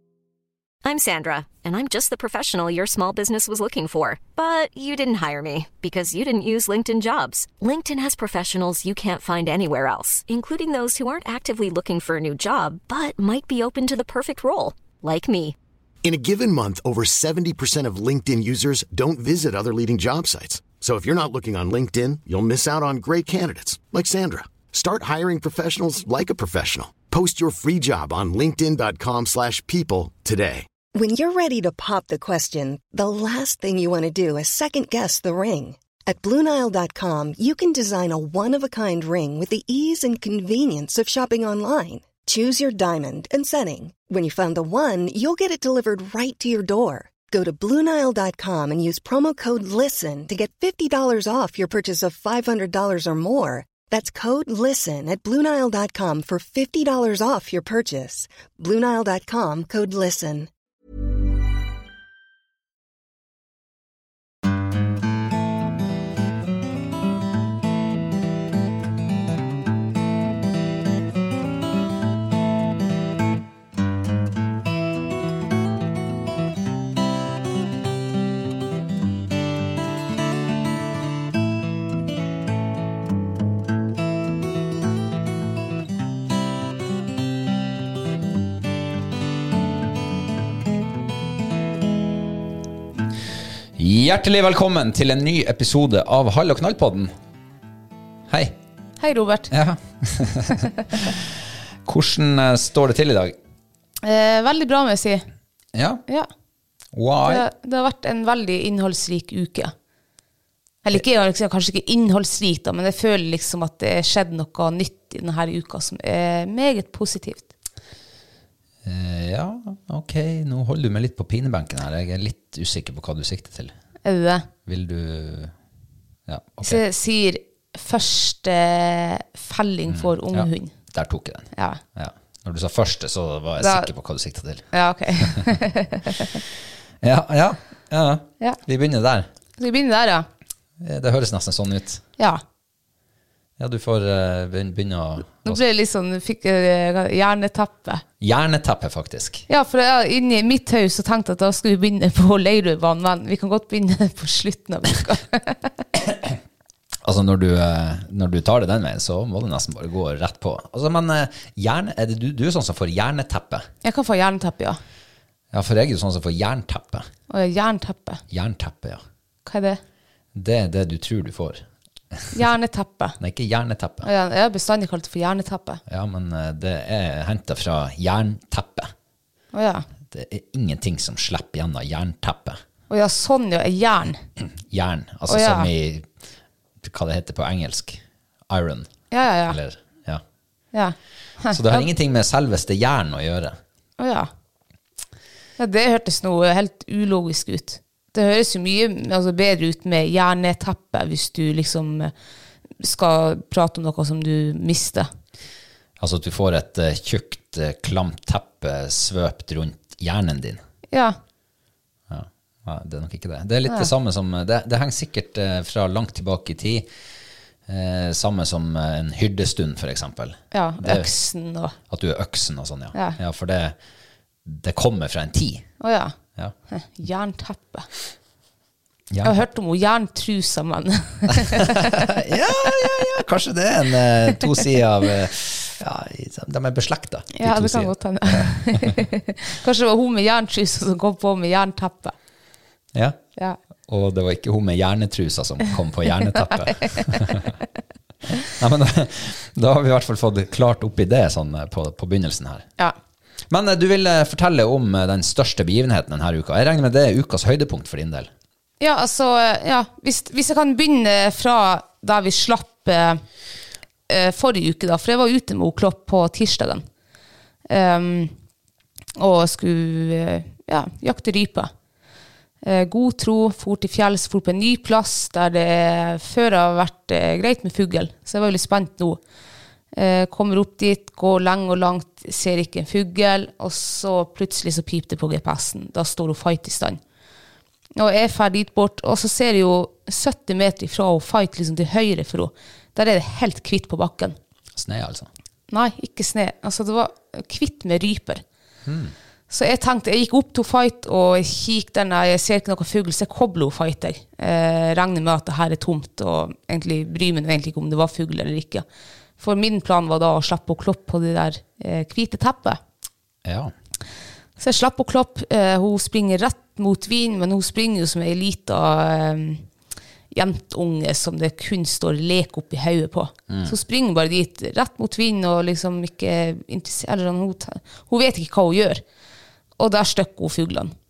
I'm Sandra, and I'm just the professional your small business was looking for. But you didn't hire me because you didn't use LinkedIn jobs. LinkedIn has professionals you can't find anywhere else, including those who aren't actively looking for a new job but might be open to the perfect role, like me. In a given month, over 70% of LinkedIn users don't visit other leading job sites. So if you're not looking on LinkedIn, you'll miss out on great candidates like Sandra. Start hiring professionals like a professional. Post your free job on linkedin.com/people slash people today. When you're ready to pop the question, the last thing you want to do is second guess the ring. At Bluenile.com, you can design a one of a kind ring with the ease and convenience of shopping online. Choose your diamond and setting. When you find the one, you'll get it delivered right to your door. Go to Bluenile.com and use promo code LISTEN to get $50 off your purchase of $500 or more. That's code LISTEN at Bluenile.com for $50 off your purchase. Bluenile.com code LISTEN. Hjertelig velkommen til en ny episode av Hall og knall-podden. Hei. Hei, Robert. Ja. Hvordan eh, står det til i dag? Eh, veldig bra, må jeg si. Ja. Ja. Det, Why? det har vært en veldig innholdsrik uke. Eller ikke, liksom, kanskje ikke innholdsrik, da, men jeg føler liksom at det er skjedd noe nytt i denne uka som er meget positivt. Eh, Ja, ok. Nå holder du meg litt på pinebenken her. Jeg er litt usikker på hva du sikter til. Er det det? Vil du Ja, ok. Hvis jeg sier første felling for Mm, Ja, unghund. der tok jeg den. Ja. Ja. Når du sa første, så var jeg Da- sikker på hva du sikta til. ja, ok. Ja, ja, ja. Ja. Vi begynner der. Skal vi begynne der, ja? Eh, Det høres nesten sånn ut. Ja. Ja, du får eh, begyn- begynne å Nå ble jeg litt sånn, fikk jeg hjerneteppe. Hjerneteppe, faktisk. Ja, for jeg, inni mitt hus så tenkte jeg at da skal vi begynne på Leirudbanen, men vi kan godt begynne på slutten av uka. Altså når du, eh, når du tar det den veien, så må du nesten bare gå rett på. Altså, men eh, hjerne, er det du, du er sånn som får jernteppe. Jeg kan få jernteppe, ja. Ja, for jeg er jo sånn som får jernteppe. Og jernteppe. Jernteppe, ja. Hva er det? Det er det du tror du får. Jerneteppe. Nei, ikke jerneteppe. Og Jeg jeg har bestandig kalt det for jerneteppe. Ja, men eh, det er henta fra jernteppe. Å ja. Det er ingenting som slipper gjennom jernteppe. Å ja, sånn ja. er Jern. Jern, altså Å, ja. som i hva det heter på engelsk. Iron. Ja, ja, ja. Eller, ja. ja. Så det har ingenting med selveste jern å gjøre. Å ja. ja. Det hørtes noe helt ulogisk ut. Det høres jo mye altså, bedre ut med jerneteppe hvis du liksom eh, skal prate om noe som du mister. Altså at du får et eh, tjukt, eh, klamt teppe svøpt rundt hjernen din. Ja. Ja. ja, det er nok ikke det. Det er litt det samme som eh, Det, det henger sikkert eh, fra langt tilbake i tid. Eh, samme som eh, en hyrdestund, for eksempel. ja. Det- Øksen og At du er øksen og sånn, ja. Ja. for det, det kommer fra en tid. Å ja. Ja. Heh, Jernteppe. Jeg har Jern- hørt om hun jerntrusa, men ja, ja, ja, kanskje det er en eh, to sider av eh, ja, De er beslekta. de Ja, to det kan sidene. godt hende. Kanskje det var hun med jerntrusa som kom på med jernteppe. Ja. Ja. Og det var ikke hun med hjernetrusa som kom på hjerneteppet. Nei, men da, da har vi i hvert fall fått klart opp i det sånn, eh, på, på begynnelsen her. ja. Men eh, du ville fortelle om eh, den største begivenheten denne uka. Jeg regner med det er ukas høydepunkt for din del. ja altså ja. Hvis, hvis jeg kan begynne fra der vi slapp eh, eh, forrige uke, da. For jeg var ute med hun Klopp på tirsdagen. Ehm, og skulle eh, ja, jakte rype. Eh, God tro, for til fjells, for på en ny plass der det før har vært eh, greit med fugl. Så jeg var veldig spent nå. Eh, Kommer opp dit, går lenge og langt, ser ikke en fugl, og så plutselig så piper det på GPS-en. Da står hun fight i stand. Og jeg drar dit bort, og så ser jeg jo 70 meter ifra henne fight liksom til høyre for henne. Der er det helt hvitt på bakken. Snø, altså. Nei, ikke sne. Altså, det var kvitt med ryper. Så jeg tenkte, jeg gikk opp til fight og jeg kikket den, jeg ser ikke noen fugl, så jeg kobler henne fight. Jeg eh, regner med at det her er tomt, og egentlig bryr meg nå egentlig ikke om det var fugl eller ikke. For min plan var da å slippe å kloppe på det der eh, hvite teppet. Ja. Så jeg slapp å kloppe. Eh, hun springer rett mot vinen, men hun springer jo som ei lita eh, jentunge som det kun står lek oppi hodet på. Mm. Så hun springer bare dit, rett mot vinen, og liksom ikke interessert eller sånn, hun, te- hun vet ikke hva hun gjør. Og der støkk hun fuglene.